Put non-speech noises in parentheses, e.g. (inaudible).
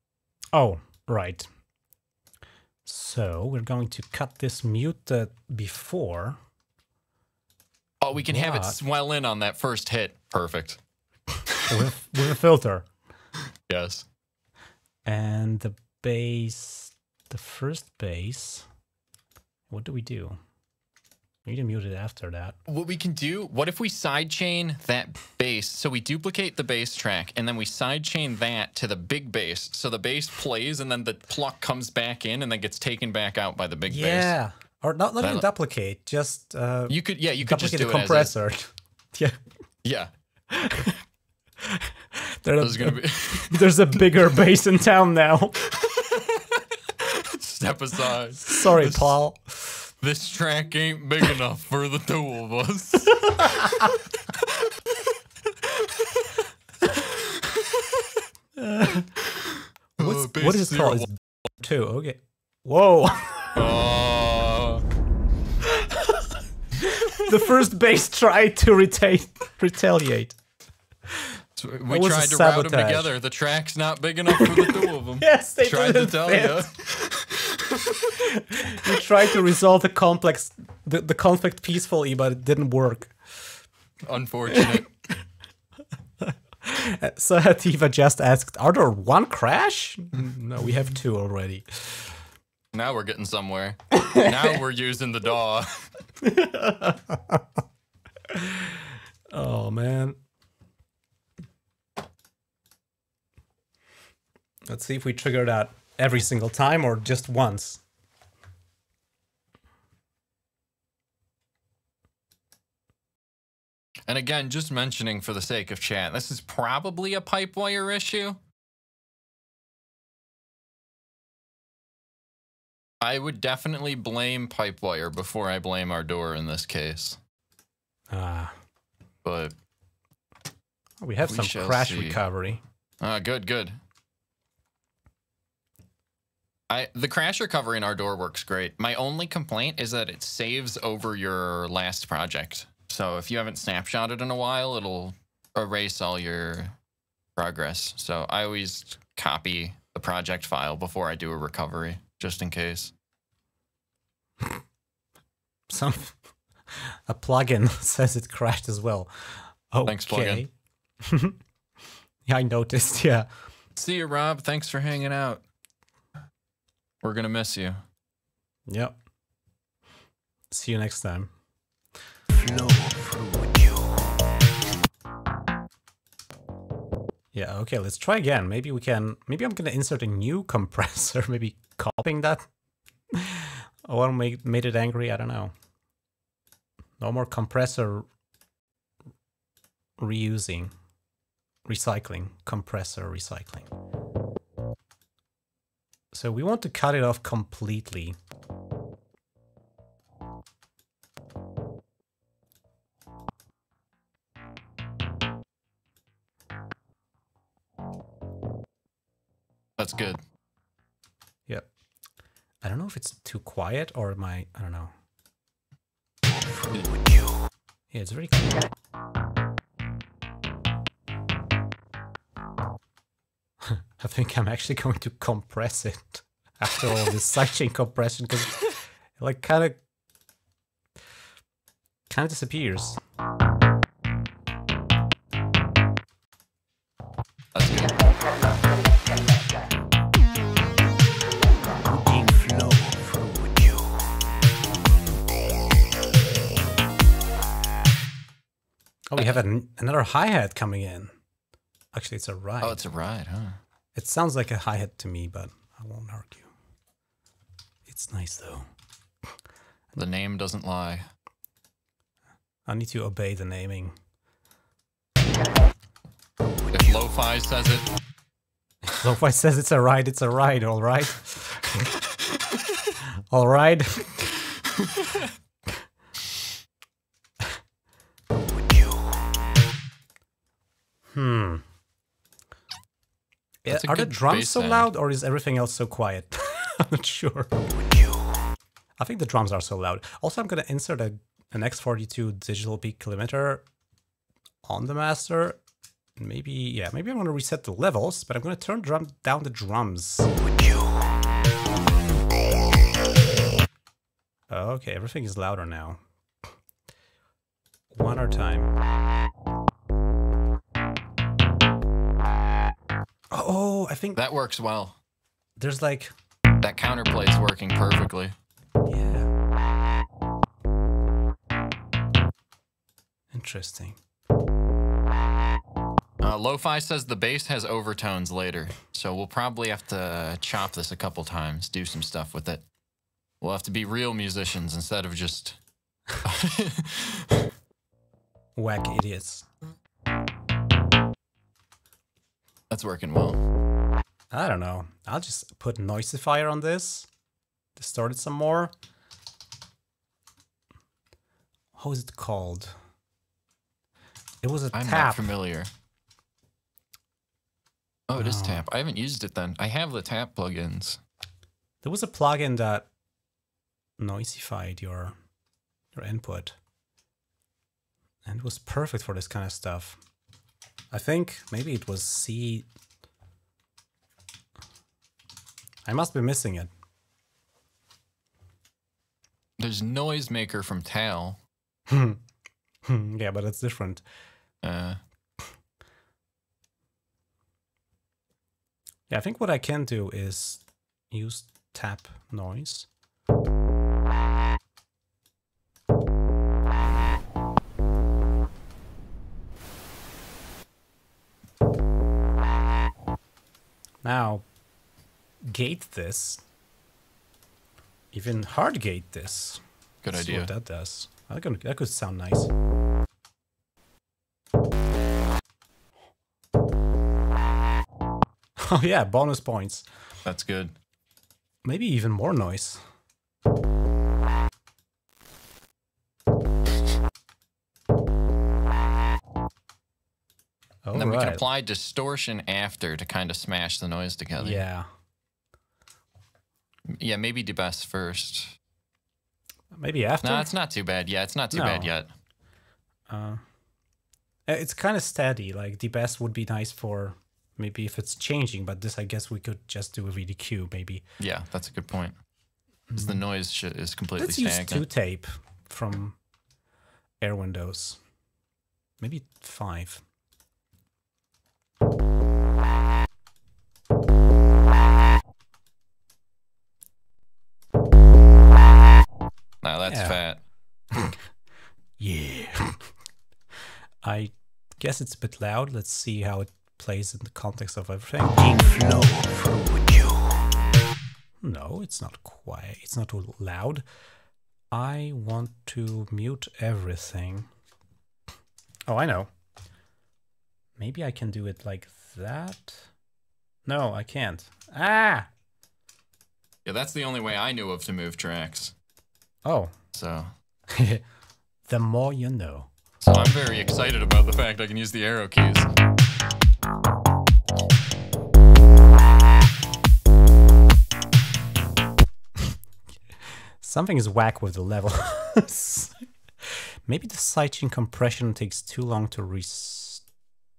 Oh, right. So we're going to cut this mute before. oh we can have it swell in on that first hit perfect (laughs) with, with a filter. yes And the bass, the first bass. What do we do? We need to mute it after that. What we can do, what if we sidechain that bass? So we duplicate the bass track and then we sidechain that to the big bass. So the bass plays and then the pluck comes back in and then gets taken back out by the big bass. Yeah. Or not, not even duplicate, just uh, You could, yeah, you could just do the it as is. compressor. (laughs) yeah. Yeah. (laughs) There, This is going to be (laughs) there's a bigger bass in town now. Sorry, This- Paul. This track ain't big enough for the two of us. (laughs) What's, Uh, what is it called? It's two. Okay. Whoa. Uh, (laughs) the first base tried to reta- retaliate. We was a tried to route them together. The track's not big enough for the two of them. (laughs) Yes, they tried to tell fit. you. (laughs) We tried to resolve the complex, the, the conflict peacefully, but it didn't work. Unfortunate. (laughs) Uh, so Ativa just asked, "Are there one crash?" No, we have two already. now we're getting somewhere. (laughs) now we're using the DAW. Oh man. Let's see if we trigger that every single time or just once. And again, just mentioning for the sake of chat, this is probably a PipeWire issue. I would definitely blame PipeWire before I blame Ardour in this case. Ah, But we have We some crash see. recovery. uh, good, good. I the crash recovery in Ardour works great. My only complaint is that it saves over your last project. So if you haven't snapshotted in a while, it'll erase all your progress. So I always copy the project file before I do a recovery, just in case. (laughs) Some a plugin (laughs) says it crashed as well. Okay. Thanks, plugin. (laughs) yeah, I noticed. Yeah. See you, Rob. Thanks for hanging out. We're gonna miss you. Yep. See you next time. Flow through you. Yeah, okay, let's try again. Maybe we can maybe I'm gonna insert a new (laughs) compressor, maybe copying that. (laughs) or make made it angry, I don't know. No more compressor reusing. Recycling. Compressor recycling. So we want to cut it off completely. Good. Yep. I don't know if it's too quiet or my I don't know. Yeah, it's very quiet. (laughs) I think I'm actually going to compress it (laughs) after all this sidechain compression because it like kind of kind of disappears. We have an, another hi hat coming in. Actually, it's a ride. Oh, it's a ride, huh? It sounds like a hi hat to me, but I won't argue. It's nice though. The name doesn't lie. I need to obey the naming. If Lo-Fi says it, (laughs) Lo-Fi says it's a ride, it's a ride, all right? (laughs) all right? (laughs) Hmm. Yeah, are the drums so sound. loud or is everything else so quiet? (laughs) I'm not sure. I think the drums are so loud. Also, I'm going to insert a, an X42 digital peak limiter on the master. Maybe, yeah, maybe I'm going to reset the levels, but I'm going to turn drum down the drums. Okay, everything is louder now. One more time. Oh, I think that works well. there's like, That counterplay is working perfectly. yeah. Interesting. Uh, Lo-Fi says the bass has overtones later, so we'll probably have to chop this a couple times, do some stuff with it. We'll have to be real musicians instead of just. (laughs) Whack idiots. That's working well. I don't know. I'll just put Noisifier on this. Distort it some more. How is it called? It was a I'm not familiar. Oh, it is No. tap. I haven't used it then. I have the tap plugins. There was a plugin that noisified your your input. And it was perfect for this kind of stuff. I think maybe it was C. I must be missing it. There's Noisemaker from Tal. Hmm, yeah, but it's different. Uh, Yeah, I think what I can do is use tap noise. Now, gate this. Even hard gate this. good See idea. what that does. That could, that could sound nice. (laughs) Oh yeah, bonus points. That's good. Maybe even more noise. And then we can apply distortion after to kind of smash the noise together. Yeah, Yeah, maybe DeBess first. maybe after. No, it's not too bad. Yeah, it's not too bad yet. Uh, it's kind of steady. Like the best would be nice for maybe if it's changing, but this I guess we could just do a VDQ maybe. Yeah, that's a good point. 'Cause the noise sh- is completely Mm-hmm. Let's use two tape from Airwindows. Maybe five. No, that's Yeah. fat. (laughs) Yeah. (laughs) I guess it's a bit loud. Let's see how it plays in the context of everything. King flow through you. No, it's not quiet. It's not too loud. I want to mute everything. Oh, I know. Maybe I can do it like that. No, I can't. Ah! Yeah, that's the only way I knew of to move tracks. Oh. So, (laughs) the more you know. so I'm very excited about the fact I can use the arrow keys. (laughs) Something is whack with the level. (laughs) Maybe the sidechain compression takes too long to res-